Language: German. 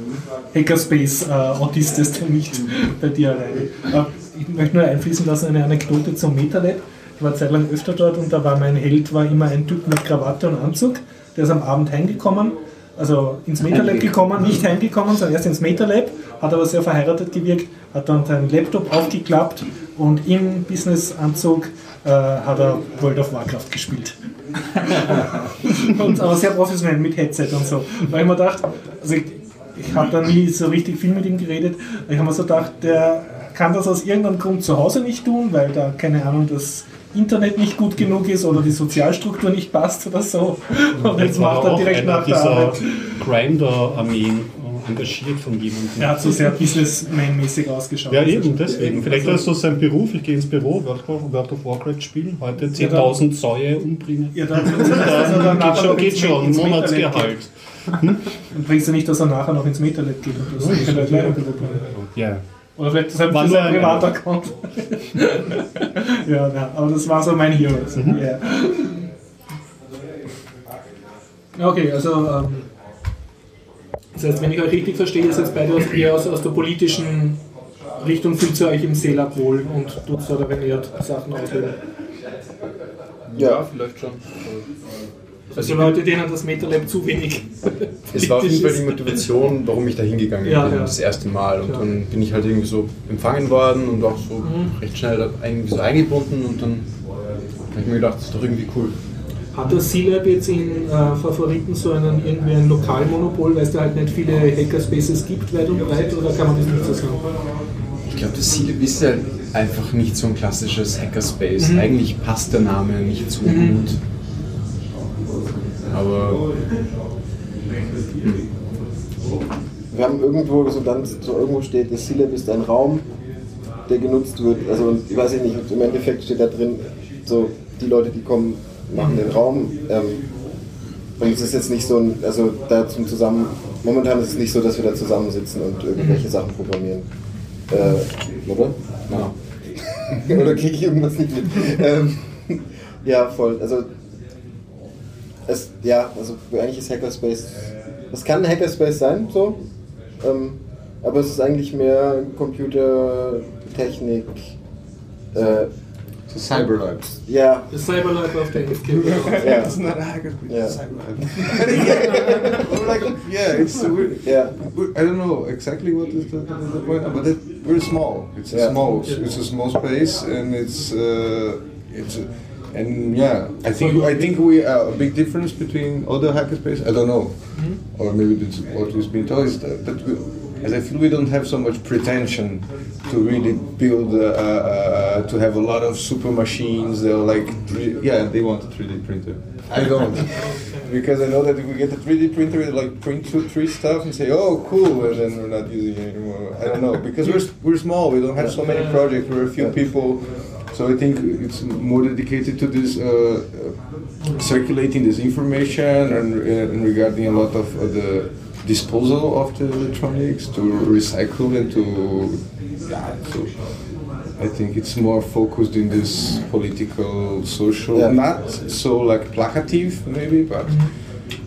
Hackerspace äh, autistest und nicht bei dir alleine. Äh, ich möchte nur einfließen lassen eine Anekdote zum MetaLab. Ich war zeitlang öfter dort und da war mein Held war immer ein Typ mit Krawatte und Anzug. Der ist am Abend heimgekommen, also ins MetaLab gekommen, nicht heimgekommen, sondern erst ins MetaLab, hat aber sehr verheiratet gewirkt, hat dann seinen Laptop aufgeklappt und im Businessanzug äh, hat er World of Warcraft gespielt. Und, aber sehr professionell mit Headset und so. Weil ich mir gedacht, also ich, ich habe da nie so richtig viel mit ihm geredet, ich habe mir so gedacht, der kann das aus irgendeinem Grund zu Hause nicht tun, weil da, keine Ahnung, das Internet nicht gut genug ist oder die Sozialstruktur nicht passt oder so. Und jetzt macht er direkt nach der Arbeit. Grinder-Armeen engagiert von jemandem. Er hat so sehr businessman-mäßig ausgeschaut. Ja, Also, eben, deswegen. Vielleicht ist das sein Beruf. Ich gehe ins Büro, World of, Warcraft spielen, heute 10.000 Säue umbringen. Ja, dann, also Dann geht schon, geht schon, Monatsgehalt. geht. Und bringst du nicht, dass er nachher noch ins Metalet geht und das Ja, er das ist. Ja. Oder vielleicht deshalb War für nur sein ein- Privataccount. ja, ja, aber das war so mein Hero. Mhm. Ja. Okay, also ähm, das heißt, wenn ich euch richtig verstehe, ist jetzt beide aus, eher aus, aus der politischen Richtung fühlt ihr euch im Seelab wohl und tut so oder wenn ihr Sachen auswählen. Ja, vielleicht schon. Also Leute, denen das MetaLab zu wenig Es war auf jeden Fall die. Motivation, warum ich da hingegangen Ja, bin, ja. das erste Mal. Und Ja. dann bin ich halt irgendwie so empfangen worden und auch so Mhm. recht schnell irgendwie so eingebunden und dann habe ich mir gedacht, das ist doch irgendwie cool. Hat das C-Lab jetzt in äh, Favoriten so einen irgendwie ein Lokalmonopol, weil es da halt nicht viele Hackerspaces gibt, weit und breit, oder kann man das nicht so sagen? Ich glaube, das Ziel ist ja einfach nicht so ein klassisches Hackerspace. Mhm. Eigentlich passt der Name nicht so Mhm. gut. Aber Wir haben irgendwo so dann so irgendwo steht, das C-Lab ist ein Raum, der genutzt wird. Also ich weiß nicht, im Endeffekt steht da drin, so die Leute, die kommen, machen den Raum. Ähm, und es ist jetzt nicht so ein, also da zum Zusammen, momentan ist es nicht so, dass wir da zusammensitzen und irgendwelche Sachen programmieren. Äh, oder? ja. oder kriege ich irgendwas nicht mit? ähm, ja, voll. Also, es, ja, also eigentlich ist Hackerspace, es kann ein Hackerspace sein, so, ähm, aber es ist eigentlich mehr Computertechnik, äh, So Cyberlab. ja, Das Cyberlife auf der Inscape. ja, It's not a hackerspace. Yeah. It's Cyberlab. We're like, yeah, it's we're, ja, we're- I don't know exactly what is the, the, the point, but it, we're small. It's a small, it's a small space, and it's uh, it's. A, and yeah, I think I think we are a big difference between other hackerspace. I don't know, or maybe that's what is being told is that, that we, as I feel we don't have so much pretension to really build, uh, uh, uh, to have a lot of super machines. They're like, yeah, they want a 3D printer. I don't, because I know that if we get a 3D printer, we like print two, three stuff and say, oh, cool, and then we're not using it anymore. I don't know because we're we're small. We don't have so many projects. We're a few people. So I think it's more dedicated to this uh, uh, circulating this information and, and regarding a lot of the disposal of the electronics to recycle and to yeah. So I think it's more focused in this political, social, Yeah. not so like placative maybe, but